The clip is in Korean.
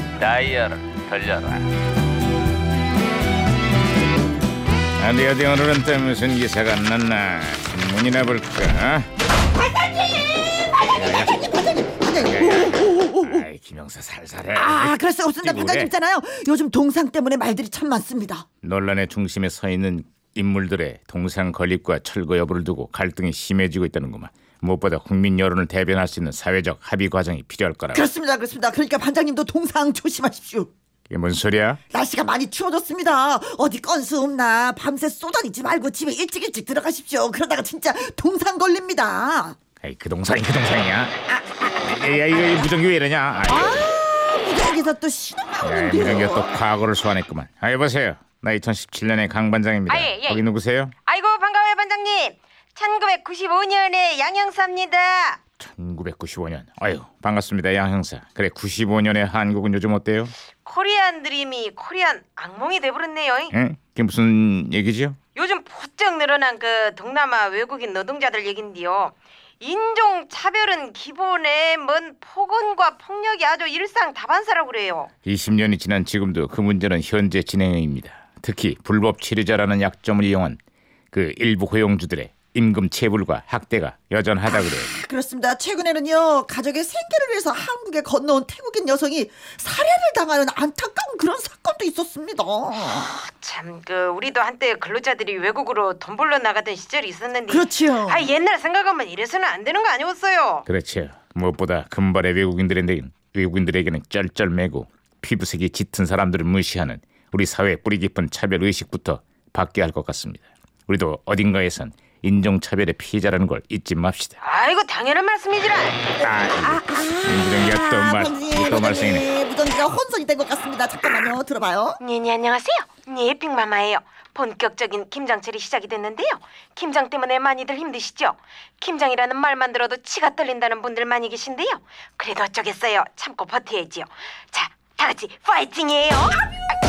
다이얼을 돌려라 어디 어디 오늘은 또 무슨 기사가 났나 신문이나 볼까? 반장님! 아이 김영사 살살해 아, 그럴 수 없습니다. 뛰고 부장님 그래. 있잖아요. 요즘 동상 때문에 말들이 참 많습니다. 논란의 중심에 서 있는 인물들의 동상 건립과 철거 여부를 두고 갈등이 심해지고 있다는구만 무엇보다 국민 여론을 대변할 수 있는 사회적 합의 과정이 필요할 거라고 그렇습니다. 그렇습니다. 그러니까 반장님도 동상 조심하십시오. 이게 뭔 소리야? 날씨가 많이 추워졌습니다. 어디 건수 없나 밤새 쏘다니지 말고 집에 일찍 일찍 들어가십시오. 그러다가 진짜 동상 걸립니다. 아이 그 동상이 그 동상이야 야 이거 이거 무전기 왜 이러냐 아이, 무작에서 또 네, 신호가 야, 무전기가 오는데요. 또 과거를 소환했구만 아 여보세요 나 2017년의 강반장입니다 아, 예, 예. 거기 누구세요? 아이고 반가워요 반장님. 1995년에 양형사입니다. 1995년. 아유 반갑습니다, 양 형사. 그래 95년의 한국은 요즘 어때요? 코리안 드림이 코리안 악몽이 돼버렸네요. 응? 그게 무슨 얘기죠? 요즘 부쩍 늘어난 그 동남아 외국인 노동자들 얘긴데요. 인종 차별은 기본에 먼 폭언과 폭력이 아주 일상 다반사라고 그래요. 20년이 지난 지금도 그 문제는 현재 진행형입니다. 특히 불법 치료자라는 약점을 이용한 그 일부 허용주들의 임금 체불과 학대가 여전하다 그래요. 아, 그렇습니다. 최근에는요 가족의 생계를 위해서 한국에 건너온 태국인 여성이 살해를 당하는 안타까운 그런 사건도 있었습니다. 참 그 우리도 한때 근로자들이 외국으로 돈 벌러 나가던 시절이 있었는데 그렇지요. 아 옛날 생각하면 이래서는 안 되는 거 아니었어요. 그렇죠. 무엇보다 금발의 외국인들에게는 외국인들에게는 쩔쩔매고 피부색이 짙은 사람들을 무시하는 우리 사회의 뿌리 깊은 차별 의식부터 바뀌어야 할 것 같습니다. 우리도 어딘가에선 인종 차별의 피해자라는 걸 잊지 맙시다. 아이고 당연한 말씀이지라. 아, 인종이야 아, 또말 부장님, 또 말썽이네. 부장님, 부장님과 혼선이 된 것 같습니다. 잠깐만요, 들어봐요. 네, 네 안녕하세요. 네 빅마마예요. 본격적인 김장철이 시작이 됐는데요. 김장 때문에 많이들 힘드시죠? 김장이라는 말만 들어도 치가 떨린다는 분들 많이 계신데요. 그래도 어쩌겠어요. 참고 버텨야지요. 자, 다 같이 파이팅이에요.